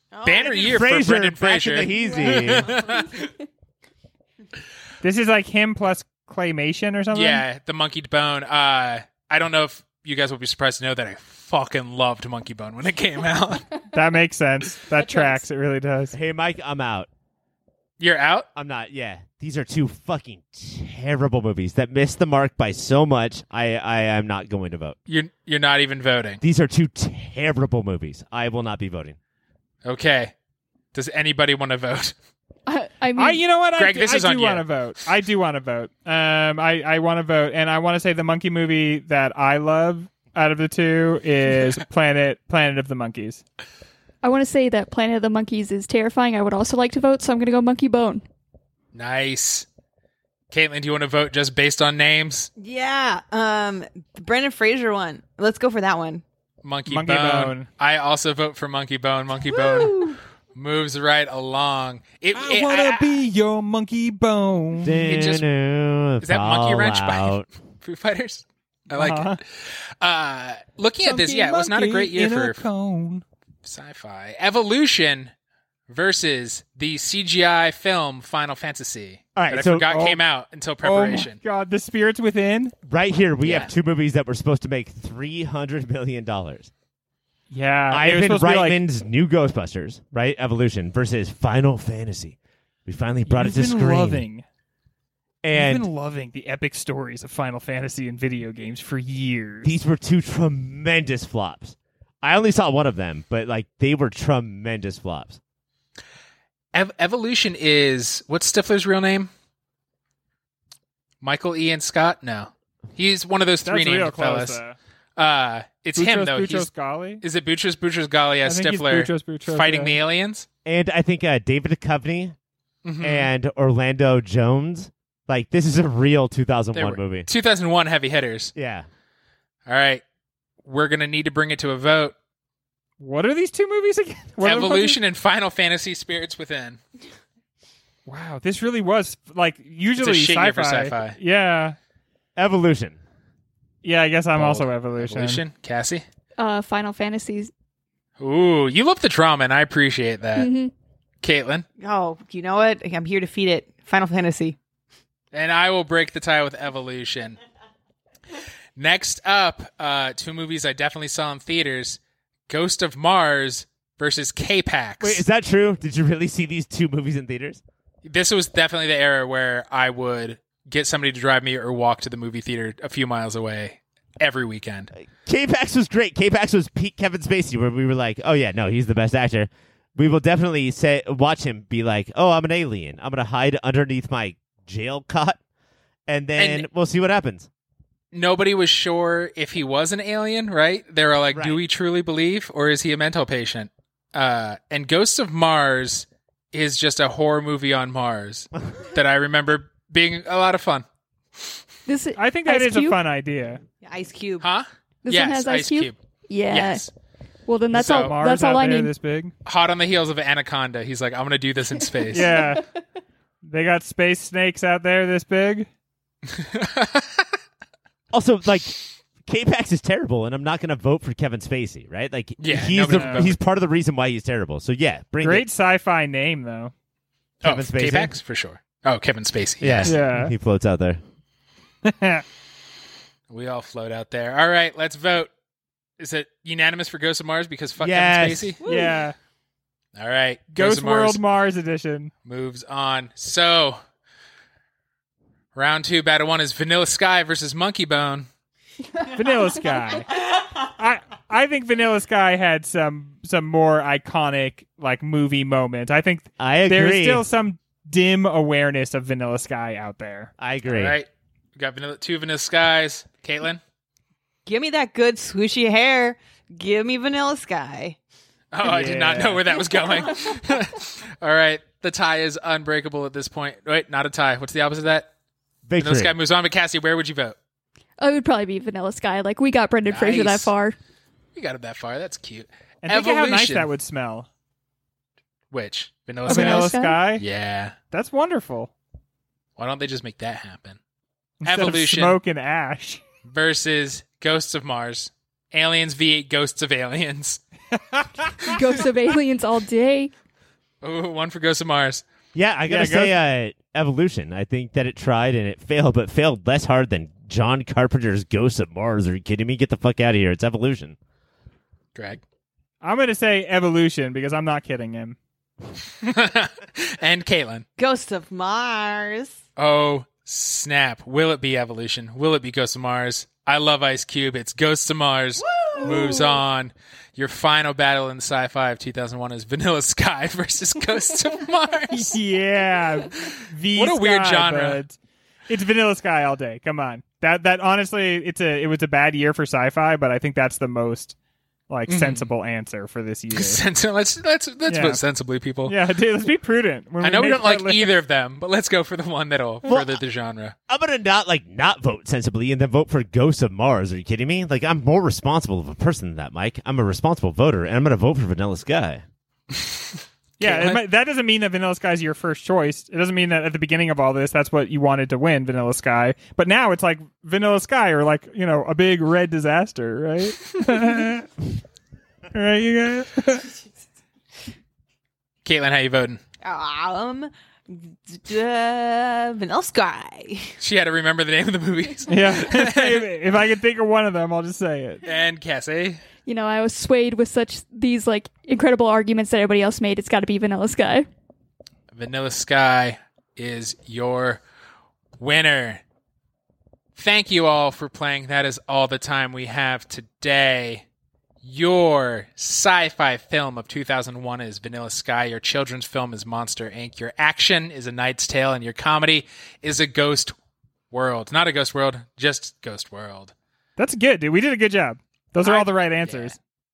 Banner year for Brendan Back Fraser. in the easy. This is like him plus claymation or something. Yeah, the Monkey Bone. Uh, I don't know if you guys will be surprised to know that I fucking loved Monkey Bone when it came out. that makes sense. That, tracks. It really does. hey, Mike, I'm out. You're out. I'm not. Yeah, these are two fucking terrible movies that missed the mark by so much. I I am not going to vote. You're you're not even voting. These are two terrible movies. I will not be voting. Okay. Does anybody want to vote? I, I mean, I, you know what? I Greg, do, this is I on do you. want to vote. I do want to vote. Um, I, I want to vote, and I want to say the monkey movie that I love out of the two is Planet Planet of the Monkeys. I want to say that Planet of the Monkeys is terrifying. I would also like to vote, so I'm going to go Monkey Bone. Nice. Caitlin, do you want to vote just based on names? Yeah. Um, the Brendan Fraser one. Let's go for that one. Monkey, Monkey Bone. Bone. I also vote for Monkey Bone. Monkey Bone moves right along. It, it- I- be your monkey bone. just- is is that Monkey Wrench by Foo Fighters? I like Uh-huh. it. Uh, looking at this, yeah, it was not a great year for cone. sci-fi evolution versus the CGI film Final Fantasy All right, that I so- forgot oh. came out until Oh my preparation. god, the spirits within. Right here, we Yeah. have two movies that were supposed to make three hundred million dollars. Yeah, Uh, it was Ivan supposed to be like- Reitman's new Ghostbusters, right? Evolution versus Final Fantasy. We finally brought You've it to been screen, Loving, and You've been loving the epic stories of Final Fantasy and video games for years. these were two tremendous flops. I only saw one of them, but like they were tremendous flops. Ev- evolution is what's Stifler's real name? Michael Ian Scott? No, he's one of those three That's named real close. fellas. though. Uh, it's him Boutros though. Boutros He's, Ghali. is it Boutros Boutros Ghali I as think he's Stifler Boutros Boutros, fighting yeah. the aliens? And I think uh, David Duchovny Mhm. and Orlando Jones. Like this is a real 2001 They were- movie. 2001 heavy hitters. Yeah. All right, we're gonna need to bring it to a vote. What are these two movies again? What are the Evolution and Final Fantasy: Spirits Within. fucking- Wow, this really was like usually shit sci-fi. year for sci-fi. Yeah, Evolution. yeah. I guess I'm Bold. also evolution. Evolution, Cassie. Uh, Final Fantasies. Ooh, you love the drama, and I appreciate that, Mhm. Caitlin. Oh, you know what? I'm here to feed it. Final Fantasy. And I will break the tie with Evolution. Next up, uh, two movies I definitely saw in theaters: Ghost of Mars versus K-Pax. Wait, is that true? Did you really see these two movies in theaters? this was definitely the era where I would get somebody to drive me or walk to the movie theater a few miles away every weekend. K-Pax was great. K-Pax was peak Kevin Spacey, where we were like, oh yeah, no, he's the best actor. We will definitely say watch him be like, oh, I'm an alien. I'm gonna hide underneath my jail cot, and then And- we'll see what happens. Nobody was sure if he was an alien, right? They were like, do Right. we truly believe or is he a mental patient? Uh, and Ghosts of Mars is just a horror movie on Mars that I remember being a lot of fun. This I think that is Ice a Cube? fun idea. Ice Cube. Huh? This yes, one has Ice Cube? yeah. Yes. Well, then that's So- all. Mars That's out all I there need. this big. Hot on the heels of Anaconda. He's like, I'm going to do this in space. Yeah, they got space snakes out there this big. Also, like, K-Pax is terrible, and I'm not gonna vote for Kevin Spacey, right? Like, Yeah, he's nobody the, would vote. he's part of the reason why he's terrible. So yeah, bring it. Great sci-fi name though. oh, Kevin Spacey? K-Pax for sure. Oh, Kevin Spacey. Yeah, Yeah. he floats out there. We all float out there. All right, let's vote. Is it unanimous for Ghost of Mars because fuck Yes. Kevin Spacey? yeah, All right, Ghost, of World Mars Mars edition. moves on. So, round two, battle one is Vanilla Sky versus Monkey Bone. Vanilla Sky. I I think Vanilla Sky had some some more iconic like movie moments. I think I agree. there's still some dim awareness of Vanilla Sky out there. I agree. All right, we got vanilla, two Vanilla Skies. Caitlin. Give me that good swooshy hair. Give me Vanilla Sky. Oh, I did not Yeah. know where that was going. all right, the tie is unbreakable at this point. Wait, not a tie. What's the opposite of that? Victory. Vanilla Sky moves on. But Cassie, where would you vote? Oh, it would probably be Vanilla Sky. Like we got Brendan Fraser that Nice. far. We got it that far. That's cute. And think of how nice Evolution. that would smell. Which Vanilla A Sky? Vanilla Vanilla Sky. Sky? Yeah. That's wonderful. Why don't they just make that happen? Instead of Evolution. smoke and ash. Versus Ghosts of Mars. Aliens v Ghosts of Aliens. Ghosts of aliens all day. Ooh, one for Ghosts of Mars. Yeah, I gotta Yeah, go- say, uh, Evolution. I think that it tried and it failed, but failed less hard than John Carpenter's Ghost of Mars. Are you kidding me? Get the fuck out of here! It's Evolution. Greg. I'm gonna say evolution because I'm not kidding him. and Caitlin. Ghost of Mars. Oh, snap. Will it be Evolution? Will it be Ghosts of Mars? I love Ice Cube. It's Ghosts of Mars. Moves on. Your final battle in sci fi of 2001 is Vanilla Sky versus Ghosts of Mars. yeah. The What a weird Sky, genre. bud. It's Vanilla Sky all day. Come on. That that honestly it's a it was a bad year for sci-fi, but I think that's the most like Mm-hmm. sensible answer for this year. Sensi- let's let's let's Yeah. vote sensibly, people. yeah, dude, let's be prudent. when I know we make don't like our list. either of them, but let's go for the one that'll Well, further the genre. I'm gonna not like not vote sensibly and then vote for Ghost of Mars. Are you kidding me? Like I'm more responsible of a person than that, Mike. I'm a responsible voter, and I'm gonna vote for Vanilla Sky. Yeah, Caitlin? it might, that doesn't mean that Vanilla Sky is your first choice. It doesn't mean that at the beginning of all this, that's what you wanted to win, Vanilla Sky. But now it's like Vanilla Sky or like you know a big red disaster, right? right, you guys. Caitlin, how you voting? Um, d- d- uh, Vanilla Sky. She had to remember the name of the movies. Yeah, if I could think of one of them, I'll just say it. And Cassie. You know, I was swayed with such these like incredible arguments that everybody else made. It's got to be Vanilla Sky. Vanilla Sky is your winner. Thank you all for playing. That is all the time we have today. Your sci fi film of 2001 is Vanilla Sky. Your children's film is Monster Inc. Your action is A Knight's Tale. And your comedy is A Ghost World. Not A Ghost World, just Ghost World. That's good, dude. We did a good job. Those are I- all the right answers.